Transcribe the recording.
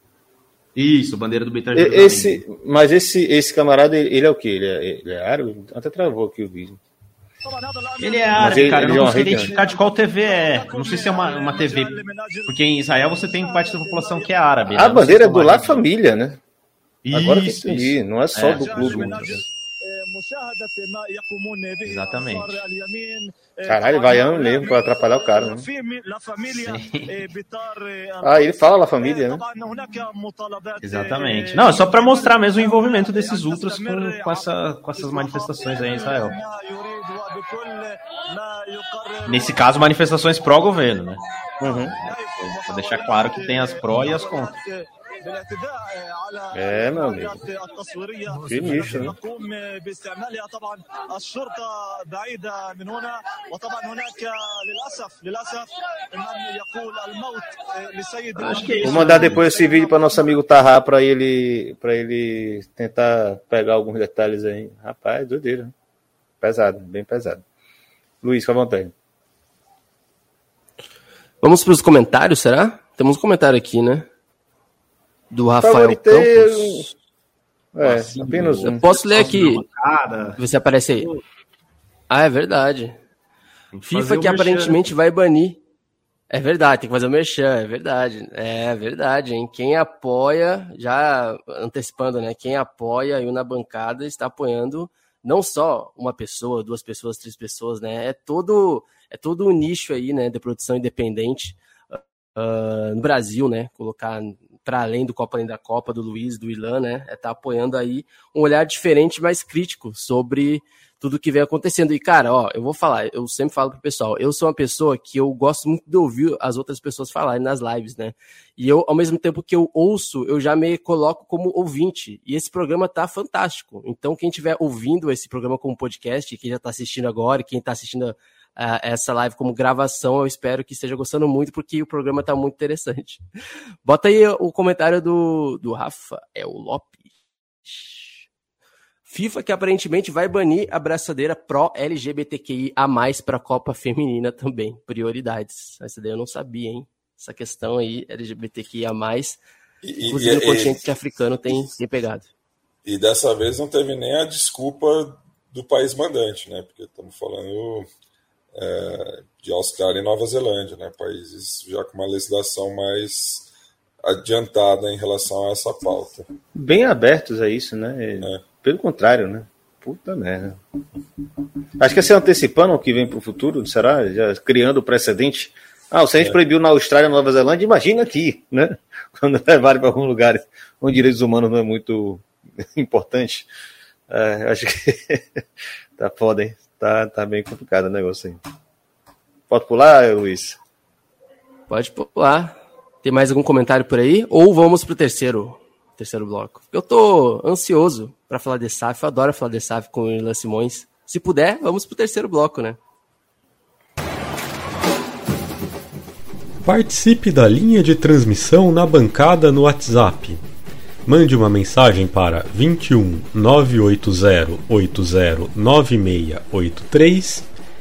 Isso, bandeira do Beitar Esse, mas esse, esse camarada, ele é o quê? Ele é, ele é árabe? Até travou aqui o vídeo. Ele é árabe, ele, cara. Eu não é consegui identificar de qual TV é. Não sei se é uma, uma TV. Porque em Israel você tem parte da população que é árabe. A né? bandeira é do La Família, né? Isso, Agora que entendi. Não é só é. do clube. Exatamente. Caralho, vai ano mesmo para atrapalhar o cara, né? ah, ele fala da família, né? Exatamente. Não, é só para mostrar mesmo o envolvimento desses ultras com, com, essa, com essas manifestações aí em Israel. Nesse caso, manifestações pró-governo, né? Uhum. Para deixar claro que tem as pró e as contra. بالاعتداء على المراجعات التصويريه التي تقوم باستعمالها طبعا الشرطه بعيده من هنا وطبعا هناك للاسف للاسف يقول الموت لسيد Vou mandar depois esse vídeo para nosso amigo Tarrá para ele para ele tentar pegar alguns detalhes aí. Rapaz, doideira. Pesado, bem pesado. Luiz, com a vontade. Vamos para os comentários, será? Temos um comentário aqui, né? Do Rafael Favoritei Campos. É, Assim, apenas Eu um. posso ler aqui. Se aparece aí. Ah, é verdade. FIFA o que merchan. aparentemente vai banir. É verdade, tem que fazer o merchan, é verdade. É verdade, hein? Quem apoia, já antecipando, né? Quem apoia aí na bancada está apoiando não só uma pessoa, duas pessoas, três pessoas, né? É todo, é todo um nicho aí, né? De produção independente ah, no Brasil, né? Colocar para além do Copa Além da Copa, do Luiz, do Ilan, né? É tá apoiando aí um olhar diferente, mais crítico sobre tudo que vem acontecendo. E, cara, ó, eu vou falar, eu sempre falo pro pessoal, eu sou uma pessoa que eu gosto muito de ouvir as outras pessoas falarem nas lives, né? E eu, ao mesmo tempo que eu ouço, eu já me coloco como ouvinte. E esse programa tá fantástico. Então, quem estiver ouvindo esse programa como podcast, quem já tá assistindo agora, quem tá assistindo ah, essa live como gravação, eu espero que esteja gostando muito, porque o programa tá muito interessante. Bota aí o comentário do, do Rafael Lopes. FIFA que aparentemente vai banir a braçadeira pró LGBTQI a mais para a Copa Feminina também. Prioridades. Essa daí eu não sabia, hein? Essa questão aí, LGBTQI a mais, E, inclusive e- no continente africano tem, tem pegado. e dessa vez não teve nem a desculpa do país mandante, né? Porque estamos falando é, de Austrália e Nova Zelândia, né? Países já com uma legislação mais adiantada em relação a essa pauta. Bem abertos a isso, né? É. Pelo contrário, né? Puta merda. Acho que é se antecipando o que vem pro futuro, será? Já criando o precedente. Ah, se a gente proibiu na Austrália e Nova Zelândia, imagina aqui, né? Quando levarem para algum lugar onde direitos humanos não é muito importante. É, acho que tá foda, hein? Tá, tá bem complicado o negócio aí. Pode pular, Luiz? Pode pular. Tem mais algum comentário por aí? Ou vamos pro terceiro, terceiro bloco? Eu tô ansioso para falar de SAF, eu adoro falar de SAF com o Ilan Simões. Se puder, vamos pro terceiro bloco, né? Participe da linha de transmissão na bancada no WhatsApp. Mande uma mensagem para 21 980 80 9683